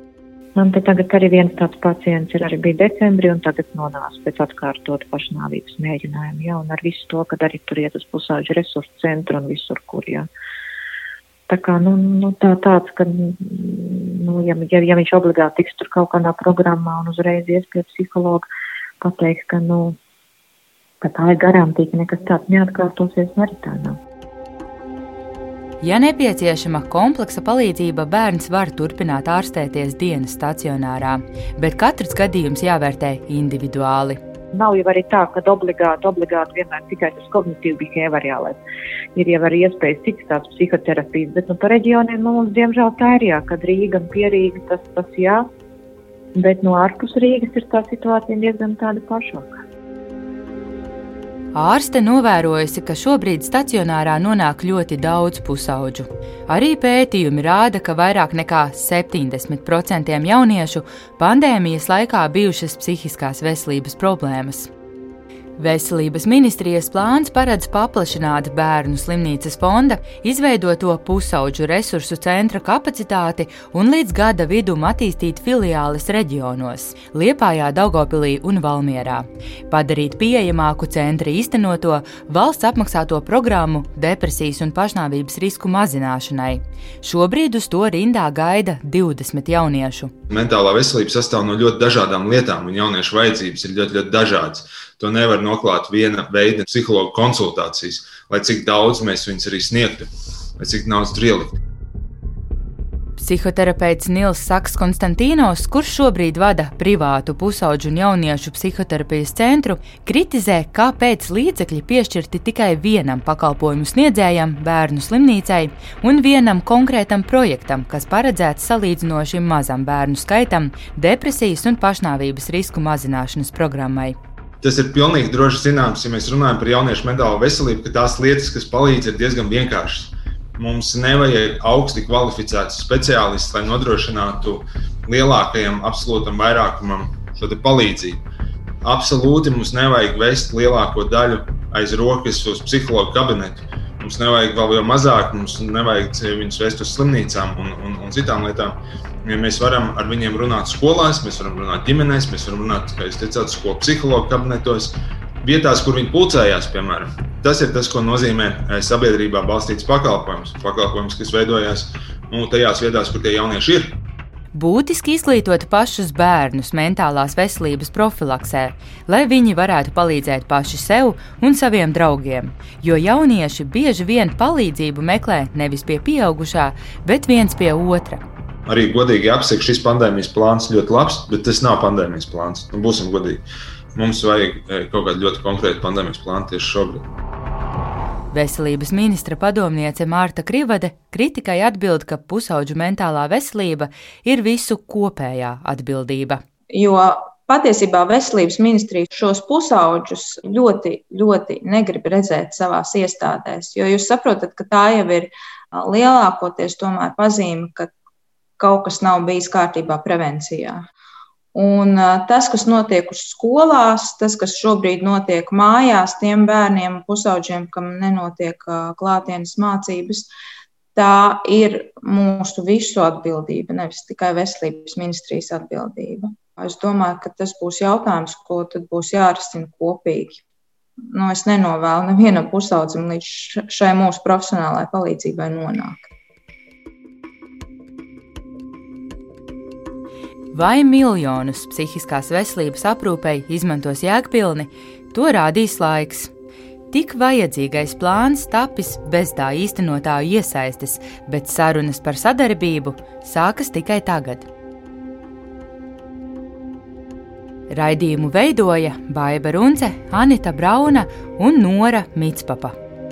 Man te tagad arī viens tāds pacients ir arī bija decembrī un tagad nonāca pēc atkārtot pašnāvības mēģinājumu, jā, un ar visu to, kad arī tur iet uz pusauģu resursu centru un visur, kur, jā. Tā kā, nu, nu, tā, tāds, ka, nu, ja, ja, ja viņš obligāti tiks tur kaut kādā programmā un uzreiz ies pie psihologa, pateiks, ka, nu, ka tā ir garantija, ka nekas tāds neatkārtosies, arī tā nav. Ja nepieciešama kompleksa palīdzība, bērns var turpināt ārstēties dienas stacionārā, bet katrs gadījums jāvērtē individuāli. Nav jau arī tā, ka obligāti, obligāti vienmēr tikai tas kognitīvi behaviorālais. Ir jau arī iespējas citas tādas psihoterapijas, bet nu, par reģioniem nu, mums diemžēl tā ir jā, kad Rīga un Pierīga tas, tas jā, bet no ārpus Rīgas ir tā situācija diezgan tāda pašāka. Ārste novērojusi, ka šobrīd stacionārā nonāk ļoti daudz pusauģu. Arī pētījumi rāda, ka vairāk nekā 70% jauniešu pandēmijas laikā bijušas psihiskās veselības problēmas. Veselības ministrijas plāns paredz paplašināt bērnu slimnīcas fonda izveidoto pusauģu resursu centra kapacitāti un līdz gada vidum attīstīt filiāles reģionos - Liepājā, Daugopilī un Valmierā. Padarīt pieejamāku centra īstenoto valsts apmaksāto programmu depresijas un pašnāvības risku mazināšanai. Šobrīd uz to rindā gaida 20 jauniešu. Mentālā veselība sastāv no ļoti dažādām lietām, un jauniešu vajadzības ir ļoti, ļoti dažādas. To nevar noklāt viena veida psihologa konsultācijas, lai cik daudz mēs viņus arī sniegtu, vai cik daudz tur ielikt. Psihoterapeits Nils Saks Konstantīnos, kurš šobrīd vada privātu pusauģu un jauniešu psihoterapijas centru, kritizē, kāpēc līdzekļi piešķirti tikai vienam pakalpojumu sniedzējam, bērnu slimnīcai, un vienam konkrētam projektam, kas paredzēts salīdzinoši mazam bērnu skaitam, depresijas un pašnāvības risku mazināšanas programmai. Tas ir pilnīgi droši zināms, ja mēs runājam par jauniešu mentālo veselību, ka tās lietas, kas palīdz, ir diezgan vienkāršas. Mums nevajag augsti kvalificētus speciālistus, lai nodrošinātu lielākajam absolūtam vairākumam šo palīdzību. Absolūti mums nevajag vest lielāko daļu aiz rokas uz psihologu kabinetu. Mums nevajag vēl mazāk, mums nevajag viņus vest uz slimnīcām un, un, un citām lietām. Ja mēs varam ar viņiem runāt skolās, mēs varam runāt ģimenēs, mēs varam runāt, kā jūs teicāt, skolu psihologu kabinetos, vietās, kur viņi pulcējās, piemēram. Tas ir tas, ko nozīmē eh, sabiedrībā balstīts pakalpojums. Pakalpojums, kas veidojās nu, tajās vietās, kur tie jaunieši ir. Būtiski izglītot pašus bērnus mentālās veselības profilaksē, lai viņi varētu palīdzēt paši sev un saviem draugiem. Jo jaunieši bieži vien palīdzību meklē nevis pie pieaugušā, bet viens pie otra arī godīgi jāpasaka, šis pandēmijas plāns ļoti labs, bet tas nav pandēmijas plāns. Nu, būsim godīgi. Mums vajag e, kaut kādu ļoti konkrētu pandēmijas plānu tieši šobrīd. Veselības ministra padomniece Mārta Krivade kritikai atbild, ka pusauģu mentālā veselība ir visu kopējā atbildība. Jo patiesībā veselības ministrija šos pusauģus ļoti, ļoti negrib redzēt savās iestādēs. Jo jūs saprotat, ka tā jau ir lielākoties pazīme, ka kaut kas nav bijis kārtībā prevencijā. Un tas, kas notiek uz skolās, tas, kas šobrīd notiek mājās, tiem bērniem pusauģiem, kam nenotiek klātienes mācības, tā ir mūsu visu atbildība, nevis tikai veselības ministrijas atbildība. Es domāju, ka tas būs jautājums, ko tad būs jārisina kopīgi. Nu, es nenovēlu nevienam pusaudzim līdz šai mūsu profesionālajai palīdzībai nonākt. Vai miljonus psihiskās veselības aprūpei izmantos jēgpilni, to rādīs laiks. Tik vajadzīgais plāns tapis bez tā īstenotāju iesaistes, bet sarunas par sadarbību sākas tikai tagad. Raidījumu veidoja Baiva Runce, Anita Brauna un Nora Mitspapa.